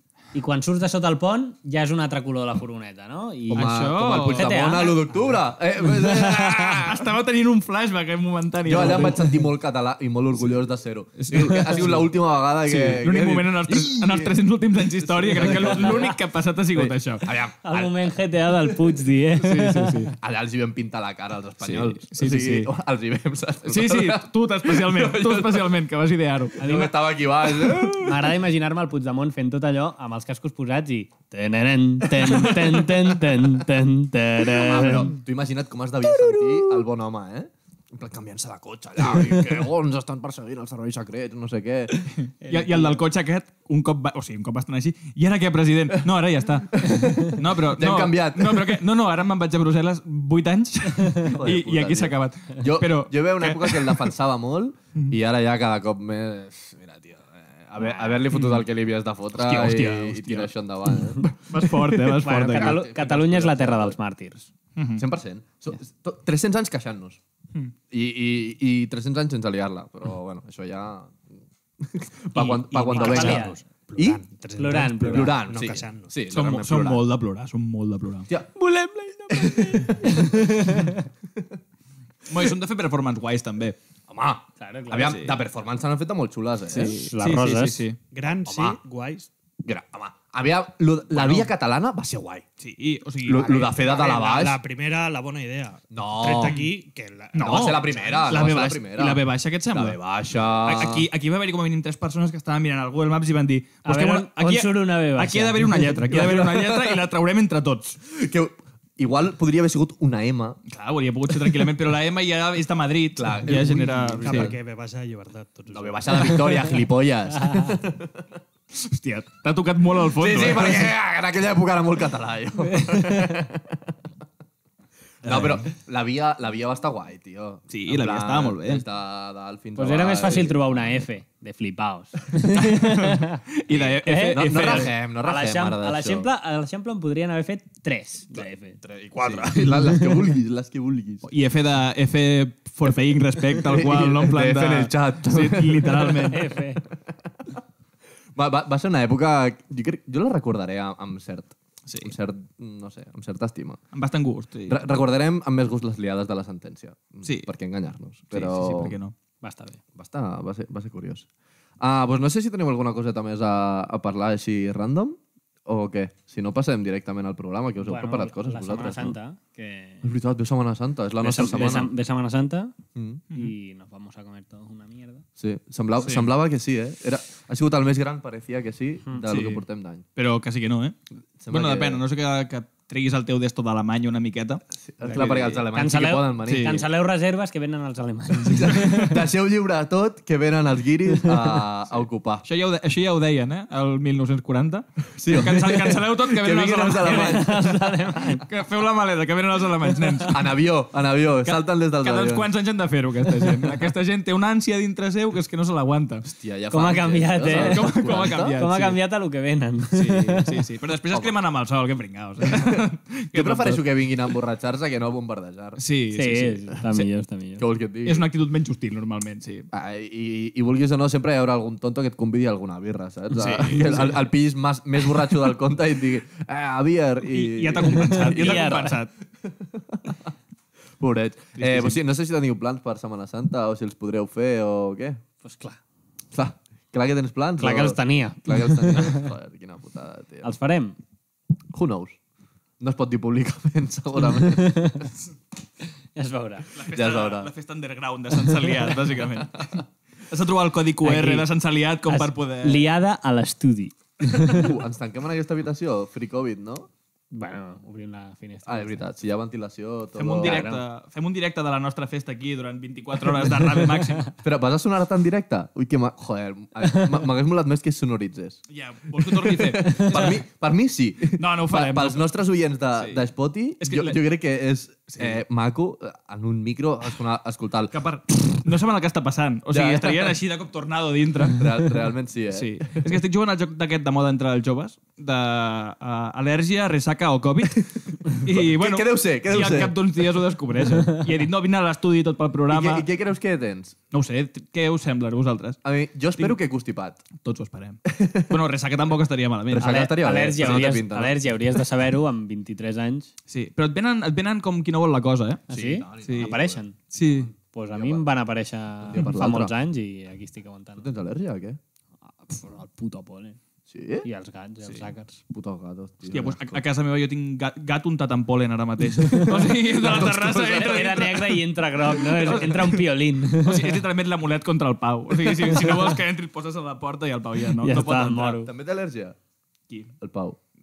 i quan surts de sota el pont ja és un altre color la furgoneta, no? I Com, a, Això- com el Puigdemont GTA. a l'1 d'octubre. Eh, pues, eh, Ah, estava tenint un flashback momentani. jo allà em vaig sentir molt català i molt orgullós de ser-ho. Ha sigut l'última vegada Sí, que... l'únic que he dit, moment en els, tres, en els 300 últims anys d'història crec que l'únic que ha passat ha sigut això. Aviam, El moment GTA del Puigdi, eh? Sí, sí, sí. Allà els hi vam pintar la cara, als espanyols. Sí, sí, sí, sí. Els hi vam... Sí, sí, tu especialment, tu especialment, que vas idear-ho. Jo que estava aquí baix. Eh? M'agrada imaginar-me el Puigdemont fent tot allò amb els cascos posats i... Tenenen, ten, ten, ten, ten, ten, Ah, Eh. però tenen. tu imagina't com es devia sentir el bon home, eh? En plan, canviant-se de cotxe allà, i que oh, ens estan perseguint els serveis secrets, no sé què. I, I el del cotxe aquest, un cop, va, o sigui, un cop va estar així, i ara què, president? No, ara ja està. No, però... Ja hem no, canviat. No, però què? No, no, ara me'n vaig a Brussel·les 8 anys i, i puta, aquí s'ha tio. acabat. Jo, però, Mm. jo veia una època que el defensava molt i ara ja cada cop més... Mira, tio, eh, haver- haver-li fotut el que li havies de fotre Hòstia, hòstia, i, hòstia. i tirar això endavant. Eh? Vas fort, eh? Vas fort. Bueno, Bueno, Catalu Catalunya és la terra dels màrtirs. Mm-hmm. 100%. So, to- 300 anys queixant-nos. Mm. I, i, I 300 anys sense liar-la. Però, bueno, això ja... Pa quan, pa quan i venga. queixant-nos. I? Plorant, tres Plorant, minuts, Plorant, no sí. queixant-nos. Sí, som, realment som plorant. molt de plorar, som molt de plorar. Hòstia, Eh, Volem la independència. Bueno, i som de fer performance guais, també. home, Claro, clar, aviam, sí. de performance n'han fet de molt xules, eh? Sí. Les Sí, roses. sí, sí. Gran, sí, Home. guais. Gra, home, aviam, lo, la via catalana va ser guai. sí i, o sigui, Lo, lo de fer de dalt a la, baix... La primera, la bona idea. No. Tret aquí, que... La, No, va ser la primera. la no va B ser la baixa, primera. I la B baixa, què et La sembla? B baixa... Aquí, aquí va haver-hi com a mínim tres persones que estaven mirant el Google Maps i van dir A "Busquem veure, on surt una B baixa?" Aquí ha d'haver-hi una lletra, aquí ha d'haver una lletra i la traurem entre tots. que igual podria haver sigut una M. Clar, ho hauria pogut ser tranquil·lament, però la M ja és de Madrid, Clar, ja genera... Clar, Sí. perquè ve baixa llibertat. Tots La B baixa de Victòria, gilipolles. Hòstia, t'ha tocat molt al fons. Sí, sí, eh? perquè en aquella època era molt català, jo. No, però la via, la via va estar guai, tio. Sí, la via estava molt bé. Des de dalt fins Pues a era baix. més fàcil trobar una F, de flipaos. I de F, Eh? No, F, no rajem, no A rajem l'Eixam- ara a d'això. l'Eixample a l'Eixample en podrien haver fet 3 de F. I quatre. Sí. Les que vulguis, les que vulguis. I F de F for paying respect, al qual no en plan De de... F en el chat. Sí, literalment. F. Va, va, va ser una època... Jo, crec, jo la recordaré amb, amb cert... Sí. Amb cert, no sé, amb certa estima. Amb bastant gust. Sí, Re Recordarem amb més gust les liades de la sentència. Sí. Per què enganyar-nos. sí, sí, Però sí, per què no? Va estar bé. Va, estar, va, ser, va ser curiós. Ah, doncs no sé si teniu alguna coseta més a, a parlar així random o què. Si no, passem directament al programa, que us heu Bueno, preparat coses la vosaltres. Setmana Santa, No? que... És veritat, ve Setmana Santa, és la nostra Ve- ve- setmana. ve Semana Santa Mm. y nos vamos a comer todos una mierda. Sí, semblava, sí. semblava que sí, eh? Era, ha sigut el més gran, parecia que sí, de sí. Sí. lo que portem d'any. Però quasi que no, eh? Sembla bueno, que- depèn, a no sé que, que triguis el teu desto d'Alemanya una miqueta. Sí. Clar, perquè els alemanys sí que Canceleu, poden venir. sí. canceleu reserves que venen els alemanys. Deixeu lliure a tot que venen els guiris a, a ocupar. Això ja, ho, de- això ja ho deien, eh? El 1940. Sí. Cancel, canceleu tot, Que que venen els vinguin els alemanys. alemanys. Que feu la maleta, que venen els alemanys, nens. En avió, en avió, salten des dels Cada uns avions. quants anys han de fer-ho, aquesta gent. Aquesta gent té una ànsia dintre seu que és que no se l'aguanta. Hòstia, ja Com fa ha anys, canviat, eh? eh? Com, com ha canviat, Com ha sí. canviat a lo que venen. Sí, sí, sí. Però després es cremen amb el sol, que pringaos. Eh? Jo prefereixo que vinguin a emborratxar-se que no a bombardejar. Sí, sí, sí. sí. està millor, està Què millor. vols que et digui? És una actitud menys hostil, normalment, sí. Ah, i, I vulguis o no, sempre hi haurà algun tonto que et convidi a alguna birra, saps? Sí, Ah, que el, el, el pillis més, més borratxo del compte i et digui, ah, beer, i... I, ja t'ha compensat, ja t'ha I ara. compensat. Pobret. Eh, pues sí, no sé si teniu plans per Setmana Santa o si els podreu fer o què. Pues clar, Clar, clar que tens plans. clar o... que els tenia. Clar que els tenia. Joder, quina putada, tio. Els farem. Who knows? No es pot dir públicament, segurament. Ja es veurà. ja es veurà. La festa underground de Sant Celiat, bàsicament. Has de trobar el codi QR Aquí. de Sant Celiat com per Es- poder... Liada a l'estudi. Uh, ens tanquem en aquesta habitació, free covid, no? Bueno, obrim la Ah, finestra. és veritat, si hi ha ventilació... Tot Fem un, lo- directe, fem un directe de la nostra festa aquí durant 24 hores de ràdio màxim. Però vas a sonar tan directe? Ui, que... ma- Joder, m- m'hagués molat més que es sonoritzés. Ja, vols que ho torni a fer? Per mi, per mi sí. No, no ho Pa- farem. Pels nostres oients de, Sí. sí. de Spotify, És que jo, la- jo crec que és eh, maco eh, en un micro esconar- escoltar el... Que per... No saben el que està passant. O sigui, Ja. ja. estarien així de cop tornado dintre. Real, realment sí, eh? Sí. És que estic jugant al joc d'aquest de moda entre els joves, de uh, al·lèrgia, ressaca o Covid. I, bueno, què deu ser? Què deu I al ser? cap d'uns dies ho descobreixen. I he dit, no, vine a l'estudi tot pel I, què, programa. I què creus que tens? No ho sé, t- què us sembla a vosaltres? A mi, jo espero que constipat. Tots ho esperem. bueno, ressaca tampoc estaria malament. Ressaca- Ale- estaria bé, Al·lèrgia, però no té hauries, pinta, no? al·lèrgia, hauries de saber-ho amb 23 anys. Sí, però et venen, et venen com qui no vol la cosa, eh? Ah, sí? Sí. Apareixen. Sí. Pues a mi em van aparèixer dia per fa l'altre. molts anys i aquí estic aguantant. Tu tens al·lèrgia o què? Pff, El puto polen. Sí? I els gats, i els sí. àcars. Putos gatos, tio. Hòstia, pues, a, a casa meva jo tinc gat, gat untat amb polen ara mateix. o sigui, de la terrassa Era, entra era dintre. negre i entra groc, no? És- Entra un piolín. O sigui, és literalment l'amulet contra el Pau. O sigui, si, si no vols que entri, et poses a la porta i el Pau ja no, Ja no pot està, entrar. moro. També té al·lèrgia? Qui? El Pau.